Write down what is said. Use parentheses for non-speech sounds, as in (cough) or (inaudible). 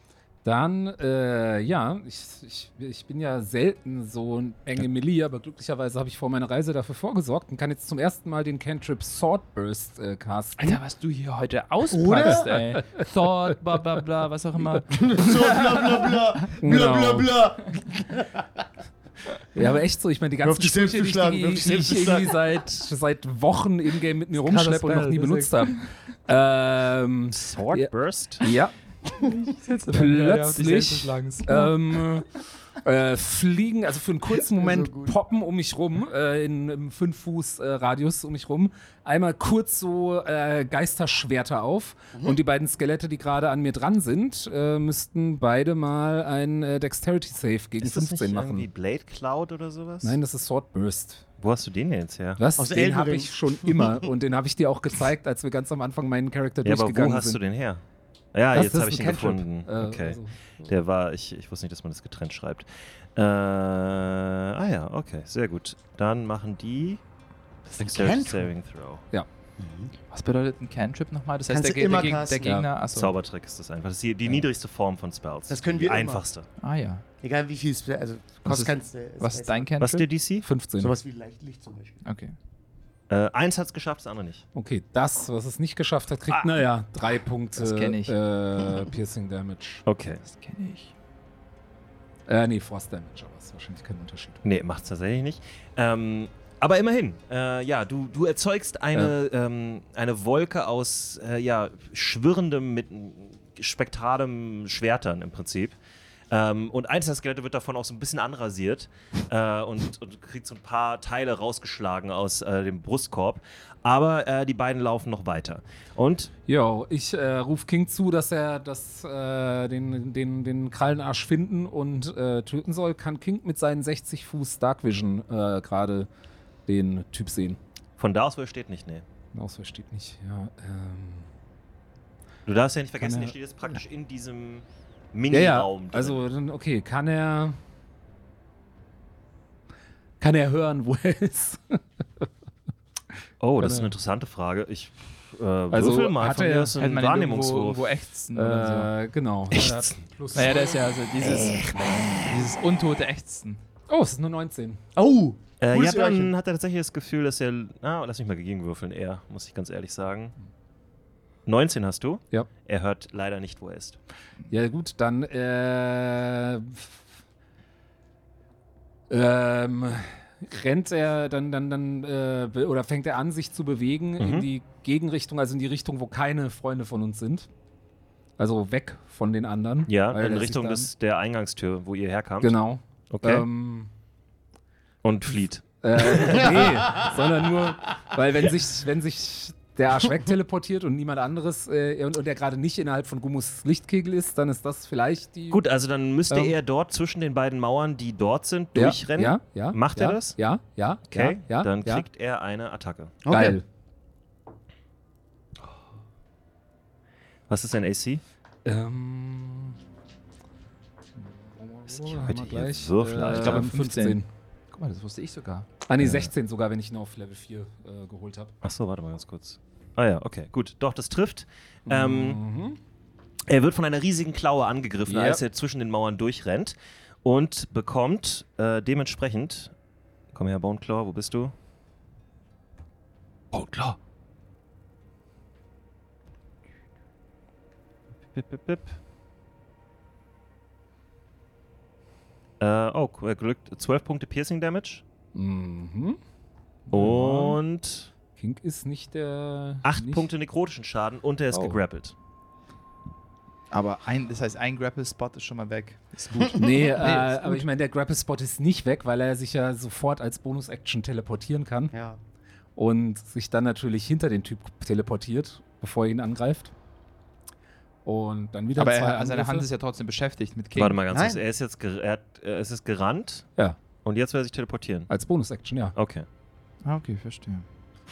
Dann, äh, ja, ich, ich, ich bin ja selten so ein enge Melee, aber glücklicherweise habe ich vor meiner Reise dafür vorgesorgt und kann jetzt zum ersten Mal den Cantrip Swordburst äh, casten. Alter, was du hier heute auspackst, Oder? ey. Thought, bla bla bla, was auch (laughs) immer. So, bla bla bla. Bla bla bla. Ja, aber echt so, ich meine, die ganzen Wirf dich Sprüche, selbst die ich, geschlagen, die, wirf dich die selbst ich irgendwie seit, seit Wochen im Game mit mir krasser rumschleppe und noch Spell, nie das ist benutzt habe. Ähm, Ja. Swordburst? ja, plötzlich ähm, äh, fliegen, also für einen kurzen Moment gut. poppen um mich rum, äh, in einem 5-Fuß-Radius um mich rum, einmal kurz so äh, Geisterschwerter auf und die beiden Skelette, die gerade an mir dran sind, äh, müssten beide mal ein äh, Dexterity-Save gegen Ist das nicht 15 irgendwie machen. Blade Cloud oder sowas? Nein, das ist Swordburst. Wo hast du den denn jetzt her? Was? Aus den Elden habe Ring. ich schon immer und den habe ich dir auch gezeigt, als wir ganz am Anfang meinen Charakter Ja, aber durchgegangen wo hast sind. du den her? Ah Ja, Das- jetzt das habe ich ist ihn ein Cantrip. gefunden. Äh, okay. also- Der war, ich, ich wusste nicht, dass man das getrennt schreibt. Äh, ah ja, okay, sehr gut. Dann machen die Dexterity Cantrip. Saving Throw. Was bedeutet ein Cantrip nochmal? Das heißt, Kannst der, du Ge- immer der, Geg- der casten. Gegner. Achso. Zaubertrick ist das einfach. Das ist die, die niedrigste Form von Spells. Das können die wir immer. einfachste. Ah ja. Egal wie viel es also Was kost ist- kannst du. Was ist dein Cantrip? Was ist der DC? 15. Sowas wie Leichtlicht zum Beispiel. Okay. Äh, eins hat es geschafft, das andere nicht. Okay, das, was es nicht geschafft hat, kriegt, Ah. naja, drei Punkte Das kenn ich. Äh, Piercing Damage. Okay. Das kenne ich. Äh, nee, Frost Damage, aber ist wahrscheinlich kein Unterschied. Nee, macht's tatsächlich nicht. Ähm, aber immerhin, äh, ja, du, du erzeugst eine, ähm, eine Wolke aus äh, ja, schwirrendem, mit spektralem Schwertern im Prinzip. Ähm, und eins der Skelette wird davon auch so ein bisschen anrasiert äh, und, und kriegt so ein paar Teile rausgeschlagen aus äh, dem Brustkorb. Aber äh, die beiden laufen noch weiter. Und Jo, ich äh, rufe King zu, dass er das, äh, den, den, den Krallenarsch finden und äh, töten soll. Kann King mit seinen 60 Fuß Dark Vision äh, gerade den Typ sehen? von da aus, wo er steht, nicht, nee. Hinaus versteht nicht, ja. Ähm, Du darfst ja nicht vergessen, Kann er er- steht jetzt praktisch in diesem ja, ja, Mini-Raum. drin. also dann, okay, kann er. Kann er hören, wo (laughs) er ist? Oh, das ist Oder- eine interessante Frage. Ich äh, Also würfel mal hat von er- mir aus Hätte einen man ihn irgendwo, Wahrnehmungswurf. irgendwo ächzen oder äh, genau. Echt? Plus. so. Naja, das ist ja also dieses, dieses untote Ächzen. Oh, es ist nur 19. Oh! Äh, ja, Gutes dann Öhrchen. hat er tatsächlich das Gefühl, dass er. Ah, lass mich mal gegenwürfeln, er, muss ich ganz ehrlich sagen. 19 hast du? Ja. Er hört leider nicht, wo er ist. Ja, gut, dann. Äh, ähm, rennt er dann, dann, dann äh, be- oder fängt er an, sich zu bewegen Mhm. in die Gegenrichtung, also in die Richtung, wo keine Freunde von uns sind. Also weg von den anderen. Ja, weil in er sich Richtung dann- des, der Eingangstür, wo ihr herkamt. Genau. Okay. Ähm, Und flieht. äh, (laughs) nee, sondern nur, weil wenn sich, wenn sich der Arsch wegteleportiert und niemand anderes äh, und, und er gerade nicht innerhalb von Gumus Lichtkegel ist, dann ist das vielleicht die. Gut, also dann müsste Ähm. er dort zwischen den beiden Mauern, die dort sind, Ja, durchrennen. Ja, ja. Macht ja, er das? Ja, ja. Okay, ja, ja, dann ja. kriegt er eine Attacke. Okay. Geil. Was ist denn AC? Ähm. Ist nicht heute Haben wir hier gleich. äh, Würfler, ich glaube, 15. Guck mal, das wusste ich sogar. Ah, nee, Ja. 16 sogar, wenn ich ihn auf Level 4 äh, geholt habe. Achso, warte mal ganz kurz. Ah ja, okay, gut. Doch, das trifft. Ähm, Mhm. Er wird von einer riesigen Klaue angegriffen, Ja. als er zwischen den Mauern durchrennt und bekommt äh, dementsprechend. Komm her, Boneclaw, wo bist du? Oh, klar. Bip, bip, bip. Äh, oh, cool, Glück. 12 Punkte Piercing Damage Mhm. und King ist nicht der. 8 nicht Punkte nekrotischen Schaden und er ist Oh. gegrappelt. Aber ein, das heißt, ein Grapple-Spot ist schon mal weg. Ist gut. Nee, äh, ist aber ich meine, der Grapple-Spot ist nicht weg, weil er sich ja sofort als Bonus-Action teleportieren kann Ja. und sich dann natürlich hinter den Typ teleportiert, bevor er ihn angreift. Und dann wieder Aber zwei er, also seine Angriffe. Hand ist ja trotzdem beschäftigt mit King. Warte mal ganz Nein. kurz. Er ist jetzt ger er hat, äh, es ist gerannt Ja, und jetzt will er sich teleportieren. als Bonus-Action, ja. Okay. Ah, okay, verstehe.